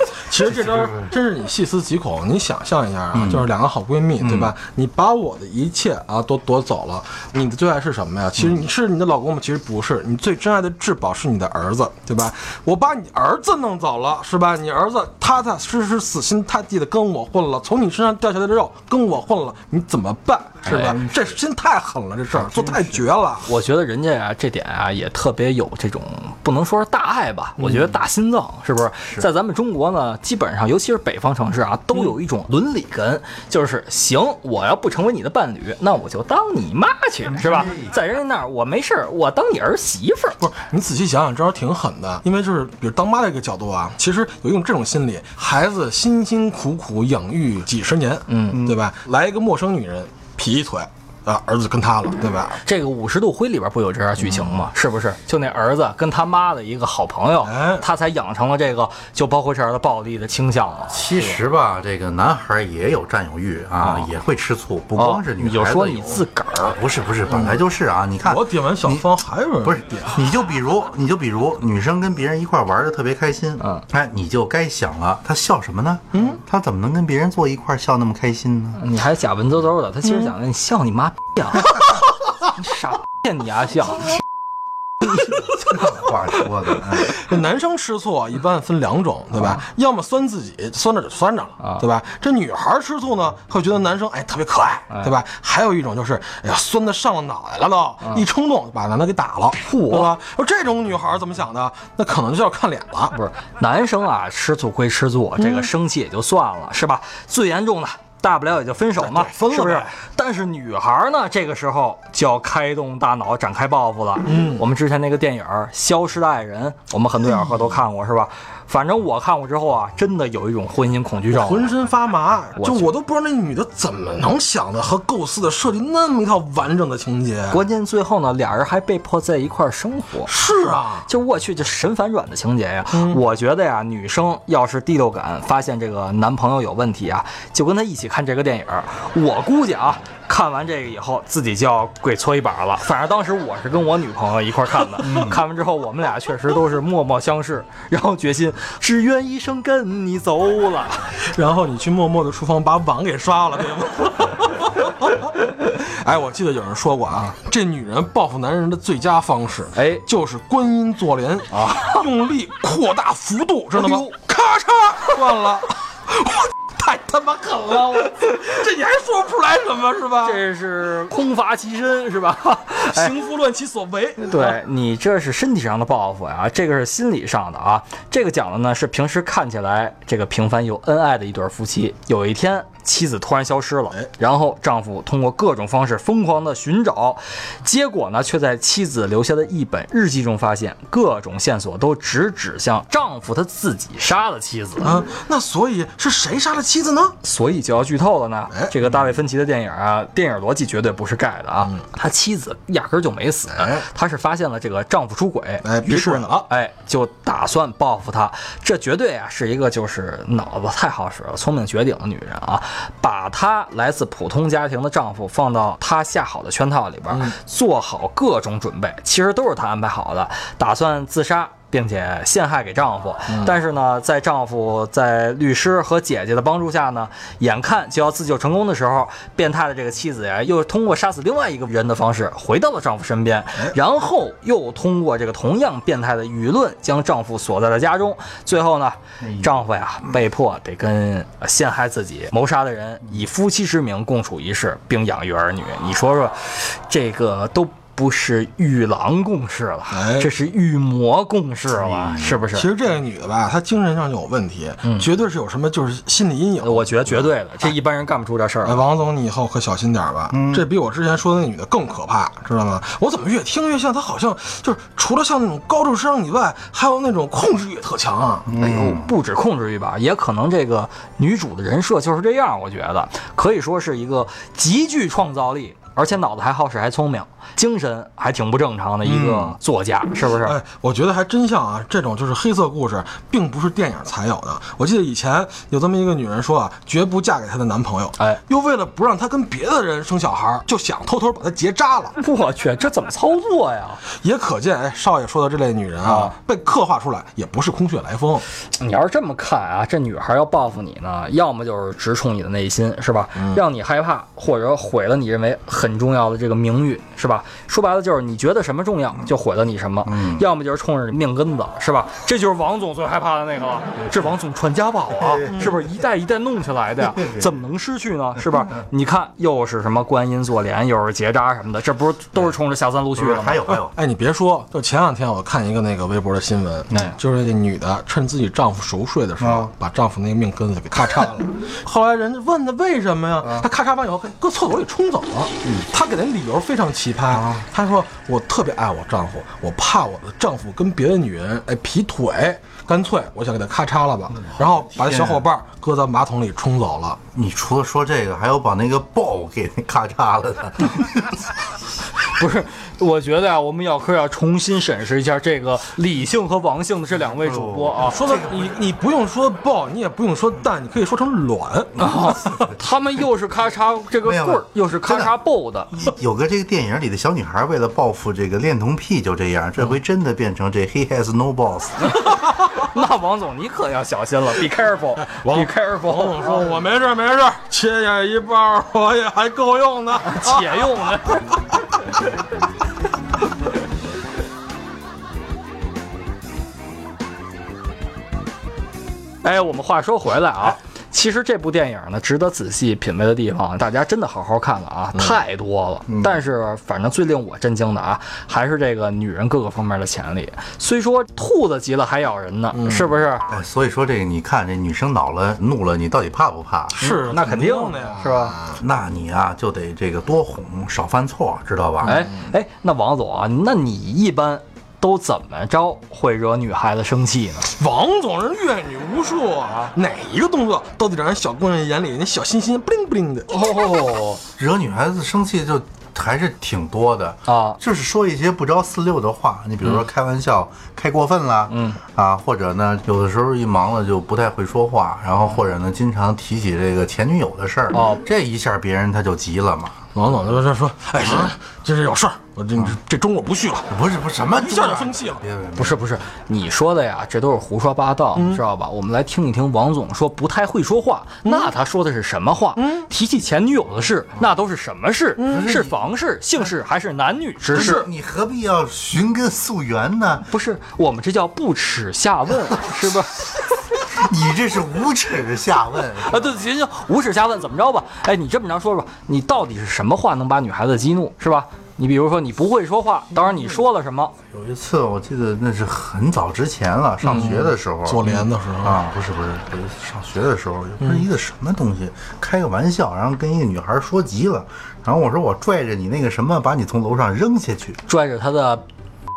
其实这招儿真是你细思极恐。你想象一下啊，就是两个好闺蜜，对吧？你把我的一切啊都夺走了，你的最爱是什么呀？其实你是你的老公吗？其实不是，你最珍爱的至宝是你的儿子，对吧？我把你儿子弄走了，是吧？你儿子踏踏实实、死心塌地的跟我混了，从你身上掉下来的肉跟我混了，你怎么办？是吧？这心太狠了，这事儿做太绝了。我觉得人家啊，这点啊也特别有这种不能说是大爱吧，我觉得大心脏是嗯不是？在咱们中国呢，基本上尤其是北方城市啊，都有一种伦理根，就是行，我要不成为你的伴侣，那我就当你妈去，是吧？在人家那儿我没事儿，我当你儿媳妇儿。不是，你仔细想想，这招挺狠的，因为就是比如当妈这个角度啊，其实有一种这种心理，孩子辛辛苦苦养育几十年，嗯，对吧？来一个陌生女人劈一腿，啊，儿子跟他了，对嗯吧？这个五十度灰里边不有这样剧情吗？是不是？就那儿子跟他妈的一个好朋友，哎他才养成了这个，就包括这样的暴力的倾向了。其实吧，这个男孩儿也有占有欲啊，也会吃醋，不光是女哦你就孩子说你自个儿，不是不是，本来就是啊。你看，我点完小芳还有人不是点，你就比如，你就比如，女生跟别人一块儿玩的特别开心，嗯，哎，你就该想了，她笑什么呢？嗯，她怎么能跟别人坐一块儿笑那么开心 呢？你还假文绉绉的。他其实想的，你笑你妈逼 啊，你傻逼啊你啊笑。话说的，哎 这男生吃醋啊，一般分两种，对啊吧？要么酸自己，酸着就酸着了，对吧？这女孩吃醋呢，会觉得男生哎特别可爱，对吧？还有一种就是，哎呀，酸的上了脑袋了啊都，一冲动就把男的给打了，对吧？说这种女孩怎么想的？那可能就要看脸了，不是男生啊，吃醋归吃醋，嗯这个生气也就算了，是吧？最严重的。大不了也就分手嘛，分了是不是呗？但是女孩呢，这个时候就要开动大脑，展开报复了。嗯，我们之前那个电影《消失的爱人》，我们很多小伙都看过，是吧？反正我看过之后啊，真的有一种婚姻恐惧症了。浑身发麻，我就去我都不知道那女的怎么能想的和构思的设计那么一套完整的情节。关键最后呢，俩人还被迫在一块儿生活。是啊，就我去，这神反转的情节呀、我觉得呀，女生要是第六感发现这个男朋友有问题啊，就跟他一起看这个电影儿。我估计啊，看完这个以后，自己就要跪搓衣板了。反正当时我是跟我女朋友一块儿看的，看完之后，我们俩确实都是默默相视，然后决心只愿一生跟你走了。然后你去默默的厨房把碗给刷了，对吗？ 哎，我记得有人说过啊，这女人报复男人的最佳方式，哎就是观音坐莲啊，用力扩大幅度，知道吗哎呦？咔嚓，断了。 我太他妈狠了，我这你还说不出来什么是吧？这是空乏其身是吧？哎行夫乱其所为， 对你这是身体上的报复呀，这个是心理上的啊。这个讲的呢是平时看起来这个平凡又恩爱的一对夫妻，有一天妻子突然消失了，然后丈夫通过各种方式疯狂的寻找，结果呢却在妻子留下的一本日记中发现，各种线索都直指向丈夫他自己杀了妻子。啊，那所以是谁杀了妻子呢？所以就要剧透了呢哎。这个大卫芬奇的电影啊，电影逻辑绝对不是盖的啊。嗯他妻子压根儿就没死，他是发现了这个丈夫出轨，哎于是别过瘾了哎，就打算报复他。这绝对啊是一个就是脑子太好使了、聪明绝顶的女人啊，把她来自普通家庭的丈夫放到她下好的圈套里边，嗯做好各种准备，其实都是她安排好的，打算自杀。并且陷害给丈夫，但是呢，在丈夫在律师和姐姐的帮助下呢，眼看就要自救成功的时候，变态的这个妻子呀，又通过杀死另外一个人的方式回到了丈夫身边，然后又通过这个同样变态的舆论将丈夫锁在了家中。最后呢，丈夫呀被迫得跟呃陷害自己、谋杀的人以夫妻之名共处一室，并养育儿女。你说说，这个都。不是与狼共事了，哎这是与魔共事了，是不其是？嗯实这个女的吧，她精神上有问题，绝对是有什么就是心理阴影。我觉得绝对的，这啊一般人干不出这事儿哎，来。王总，你以后可小心点儿吧，嗯这比我之前说的那女的更可怕，知道吗？我怎么越听越像她，好像就是除了像那种高处智商以外，还有那种控制欲也特强啊。哎呦，不止控制欲吧，也可能这个女主的人设就是这样，我觉得可以说是一个极具创造力，而且脑子还好使，还聪明，精神还挺不正常的一个作家，是不是？嗯哎，我觉得还真像啊，这种就是黑色故事，并不是电影才有的。我记得以前有这么一个女人说啊，绝不嫁给她的男朋友，哎，又为了不让她跟别的人生小孩儿，就想偷偷把她结扎了。我去，这怎么操作呀？也可见，哎，少爷说的这类女人啊，被刻画出来也不是空穴来风。你要是这么看啊，这女孩要报复你呢，要么就是直冲你的内心，是吧？嗯让你害怕，或者毁了你认为很重要的这个名誉，是吧？说白了就是你觉得什么重要，就毁了你什么。嗯要么就是冲着你命根子，是吧？这就是王总最害怕的那个了，这王总传家宝啊，嗯是不是一代一代弄起来的呀？怎么能失去呢？是吧？嗯你看又是什么观音坐莲，又是结扎什么的，这不是都是冲着下三路去不 是的吗还？有还有，哎，你别说，就前两天我看一个那个微博的新闻，哎就是那个女的趁自己丈夫熟睡的时候，把丈夫那个命根子给咔嚓了。 后来人家问她为什么呀？她咔嚓完以后，搁厕所里冲走了。她给的理由非常奇葩，她说我特别爱我丈夫，我怕我的丈夫跟别的女人哎劈腿，干脆我想给他咔嚓了吧，然后把小伙伴儿搁到马桶里冲走了。你除了说这个，还有把那个豹给那咔嚓了的，不是，我觉得啊，我们咬科要重新审视一下这个李姓和王姓的这两位主播哎啊，说的你你不用说抱，你也不用说蛋，你可以说成卵。他们又是咔嚓这个没有棍儿，又是咔真嚓的爆的，有个这个电影里的小女孩为了报复这个恋童癖就这样，这回真的变成这 he has no balls。那王总你可要小心了，be careful，be careful，说我没事没事，切下一半儿我也还够用呢。且用呢。 哎，我们话说回来啊，其实这部电影呢，值得仔细品味的地方，大家真的好好看了啊，太多了。但是，反正最令我震惊的啊，还是这个女人各个方面的潜力。虽说兔子急了还咬人呢，是不是？哎，所以说这个你看这女生恼了怒了，你到底怕不怕？是，那肯定的呀，是吧？那你啊就得这个多哄少犯错，知道吧？哎哎，那王总啊，那你一般都怎么着会惹女孩子生气呢？王总人阅女无数啊，哪一个动作都得让人小姑娘眼里那小心心不灵不灵的。哦，惹女孩子生气就还是挺多的啊就是说一些不着四六的话，你比如说开玩笑、开过分啦，嗯啊，或者呢有的时候一忙了就不太会说话，然后或者呢经常提起这个前女友的事儿，哦这一下别人他就急了嘛。王总就说说，哎，这是有啊事儿，我这这中我不去了。不是不是什么一下就生气了别别别 不是不是，你说的呀，这都是胡说八道，嗯你知道吧？我们来听一听王总说不太会说话，那他说的是什么话？嗯提起前女友的事，那都是什么事？是房事、姓氏还是男女之不事是？你何必要寻根溯源呢？ 不是，我们这叫不耻下问，是吧？你这是无耻下问。啊，对，行行，无耻下问，怎么着吧？哎，你这么着说说吧，你到底是什么话能把女孩子激怒，是吧？你比如说你不会说话，当然你嗯说了什么，有一次我记得那是很早之前了，上学的时候，左联的时候，啊，不是不是，不是上学的时候，不是一个什么东西，开个玩笑，然后跟一个女孩说急了，然后我说我拽着你那个什么，把你从楼上扔下去，拽着她 的，